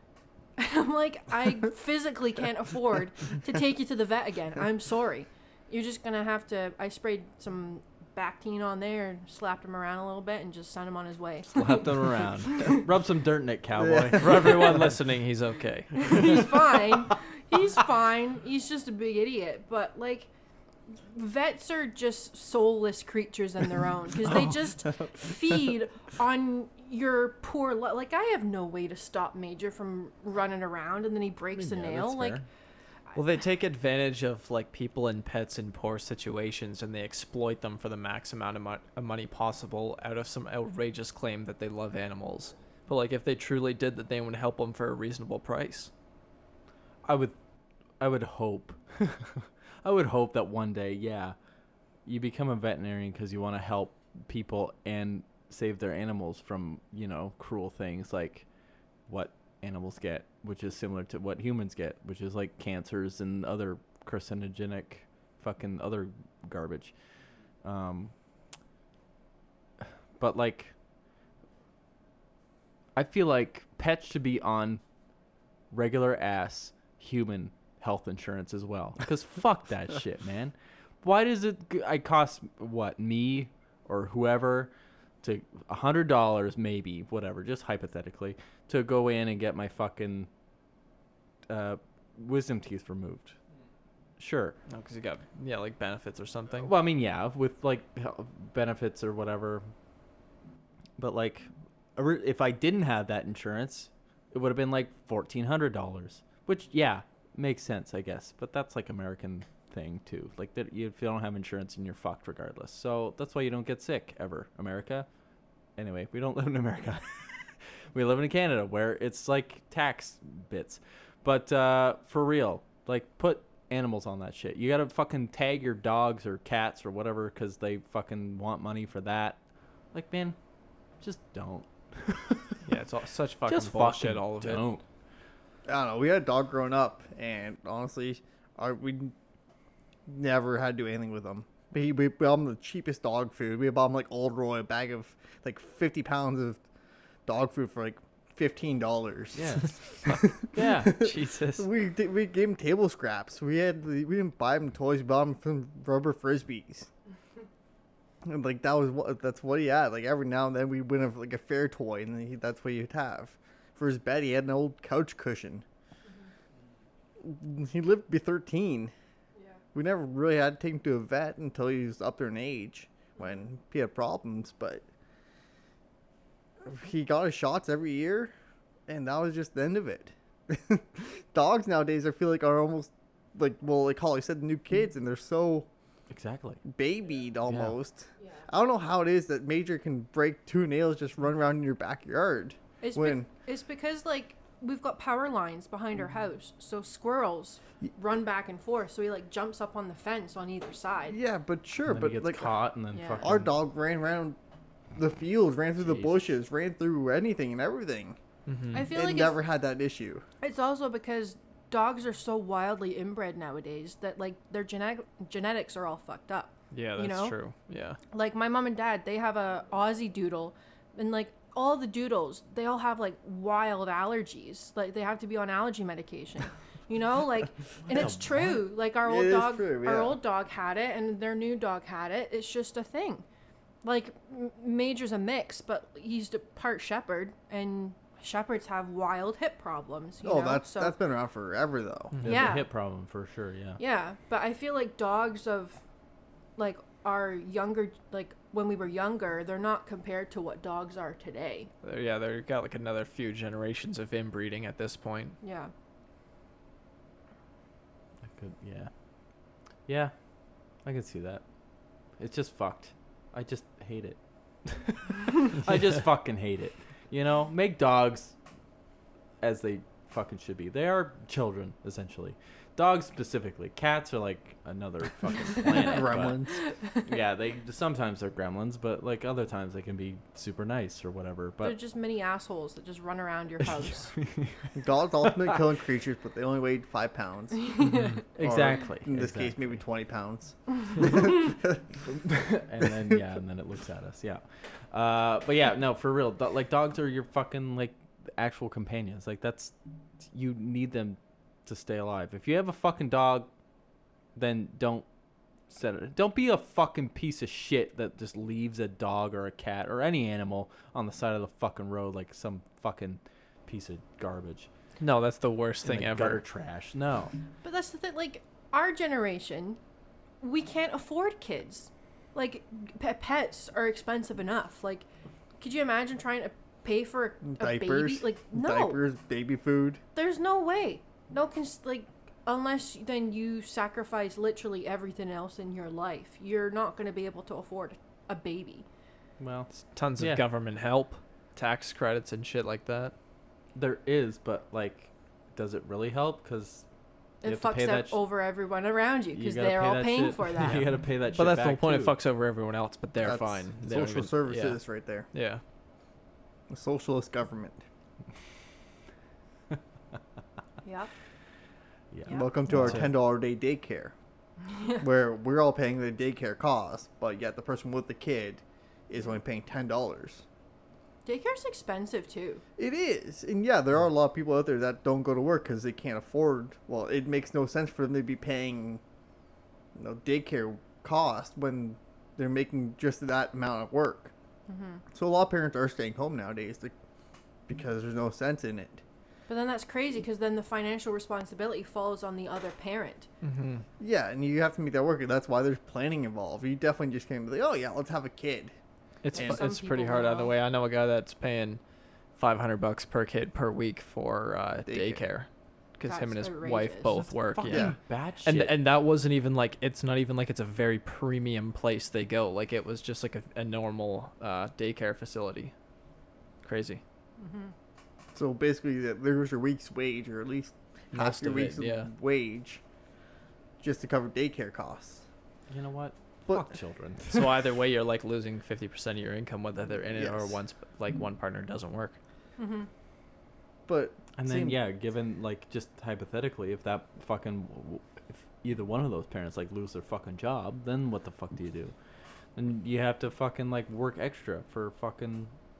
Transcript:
i'm like i physically can't afford to take you to the vet again i'm sorry you're just gonna have to i sprayed some Bactine on there and slapped him around a little bit and just sent him on his way. Slap them around. Rub some dirt in it, cowboy. For everyone listening, he's okay. He's fine. He's fine. He's just a big idiot. But like, vets are just soulless creatures in their own because they just feed on your poor. Lo- like, I have no way to stop Major from running around, and then he breaks a Yeah, nail. that's Like, fair. Well, they take advantage of like people and pets in poor situations, and they exploit them for the max amount of, mo- of money possible out of some outrageous claim that they love animals. But like, if they truly did that, they would help them for a reasonable price. I would, I would hope, I would hope that one day, yeah, you become a veterinarian because you want to help people and save their animals from you know cruel things like what animals get, which is similar to what humans get, which is like cancers and other carcinogenic, fucking other garbage. Um, but like, I feel like pets should be on regular ass human health insurance as well. Because fuck that shit, man. Why does it? g- I cost what me or whoever to a hundred dollars, maybe whatever, just hypothetically, to go in and get my fucking uh, wisdom teeth removed. Sure. No, because Oh, you got yeah, like benefits or something. Well, I mean, yeah, with like hel- benefits or whatever. But like, a re- if I didn't have that insurance, it would have been like fourteen hundred dollars, which yeah makes sense, I guess. But that's like American thing too. Like that, you- if you don't have insurance, and you're fucked regardless. So that's why you don't get sick ever, America. Anyway, we don't live in America. we live in Canada where it's like tax bits. But uh, for real, like put animals on that shit. You gotta fucking tag your dogs or cats or whatever because they fucking want money for that. Like, man, just don't. yeah, it's all such fucking just bullshit. fucking all of it. don't. I don't know. We had a dog growing up, and honestly, our, we never had to do anything with him. But he, we bought him the cheapest dog food. We bought him like Old Roy, a bag of like fifty pounds of dog food for like fifteen dollars. Yeah. yeah. Jesus. we did, we gave him table scraps. We had the- we didn't buy him toys. We bought him some rubber frisbees. And like that was what that's what he had. Like every now and then we win have like a fair toy, and then he, that's what you'd have. For his bed, he had an old couch cushion. He lived to be thirteen. Yeah. We never really had to take him to a vet until he was up there in age when he had problems, but he got his shots every year, and that was just the end of it. Dogs nowadays, I feel like, are almost like, well, like Holly said, new kids, and they're so Exactly. babied almost. Yeah. I don't know how it is that Major can break two nails just run around in your backyard. It's be- when Mm-hmm. it's because like we've got power lines behind our house, so squirrels run back and forth. So he like jumps up on the fence on either side. yeah, but sure, and then but he gets like caught and then Yeah. fucking. our dog ran around the fields, ran through the Jesus. bushes, ran through anything and everything. Mm. I feel It like never had that issue. it's, it's also because dogs are so wildly inbred nowadays that like their genetic genetics are all fucked up. Yeah, that's you know? true. Yeah. like my mom and dad they have a aussie doodle and like all the doodles they all have like wild allergies like they have to be on allergy medication you know like and it's true like our It old is dog true, our yeah. old dog had it and their new dog had it it's just a thing like M- major's a mix but he's a part shepherd and shepherds have wild hip problems you oh, know? that's so that's been around forever though. Yeah, the Yeah. hip problem for sure. Yeah. yeah, but I feel like dogs of like our younger like when we were younger, they're not compared to what dogs are today. They're- yeah, they've got like another few generations of inbreeding at this point. Yeah. I could, yeah. Yeah. I can see that. It's just fucked. I just hate it. I just fucking hate it. You know, make dogs as they fucking should be. They are children, essentially. Dogs specifically. Cats are like another fucking planet. but- Gremlins. yeah, they sometimes they're gremlins, but like other times they can be super nice or whatever. they're But just mini assholes that just run around your house. Dogs ultimately killing creatures, but they only weighed five pounds. Or, exactly. in this exactly. case, maybe twenty pounds. and then yeah, and then it looks at us. Yeah, uh, but yeah, no, for real. Do- like dogs are your fucking like actual companions. Like that's you need them to stay alive. If you have a fucking dog, then don't set it. Don't be a fucking piece of shit that just leaves a dog or a cat or any animal on the side of the fucking road like some fucking piece of garbage No, that's the worst In thing the gutter ever. trash. No, but that's the thing like our generation, we can't afford kids. Like pe- pets are expensive enough. Like could you imagine trying to pay for a, a baby? Diapers. Like no. Diapers, baby food. There's no way. No cons- like unless then you sacrifice literally everything else in your life, you're not going to be able to afford a baby. Well, Tons of Yeah. government help, tax credits and shit like that. there is, but like, does it really help? Because You It have to pay fucks that up sh- over everyone around you because they're all paying for that. you gotta pay that. But shit that's the back, point. too. It fucks over everyone else, but they're That's fine. They don't Social even- services, right there. Yeah. yeah. A socialist government. Yep. Yeah. Yeah. Welcome to our That's it. ten dollar a day daycare, where we're all paying the daycare cost, but yet the person with the kid is only paying ten dollars. Daycare's expensive too. It is, and yeah, there are a lot of people out there that don't go to work because they can't afford. Well, it makes no sense for them to be paying, you know, daycare cost when they're making just that amount of work. So a lot of parents are staying home nowadays to, because there's no sense in it. But then that's crazy because then the financial responsibility falls on the other parent. Mm-hmm. Yeah, and you have to make that work. and That's why there's planning involved. You definitely just can't be like, oh yeah, let's have a kid. It's And- fu- Some it's pretty people hard will. either way. I know a guy that's paying five hundred bucks per kid per week for uh, Daycare. daycare because him and his That's wife outrageous. both That's work. fucking Yeah. bad And shit. and that wasn't even like it's not even like it's a very premium place they go. Like it was just like a, a normal uh, daycare facility. Crazy. So basically, that there's your week's wage, or at least half Most your of it, week's yeah. wage, just to cover daycare costs. you know what? But- Fuck children. So either way, you're like losing fifty percent of your income, whether they're in it or Yes. once like one partner doesn't work. Mm-hmm. But And then Same- yeah, given like just hypothetically, if that fucking if either one of those parents like lose their fucking job, then what the fuck do you do? Then you have to fucking like work extra for fucking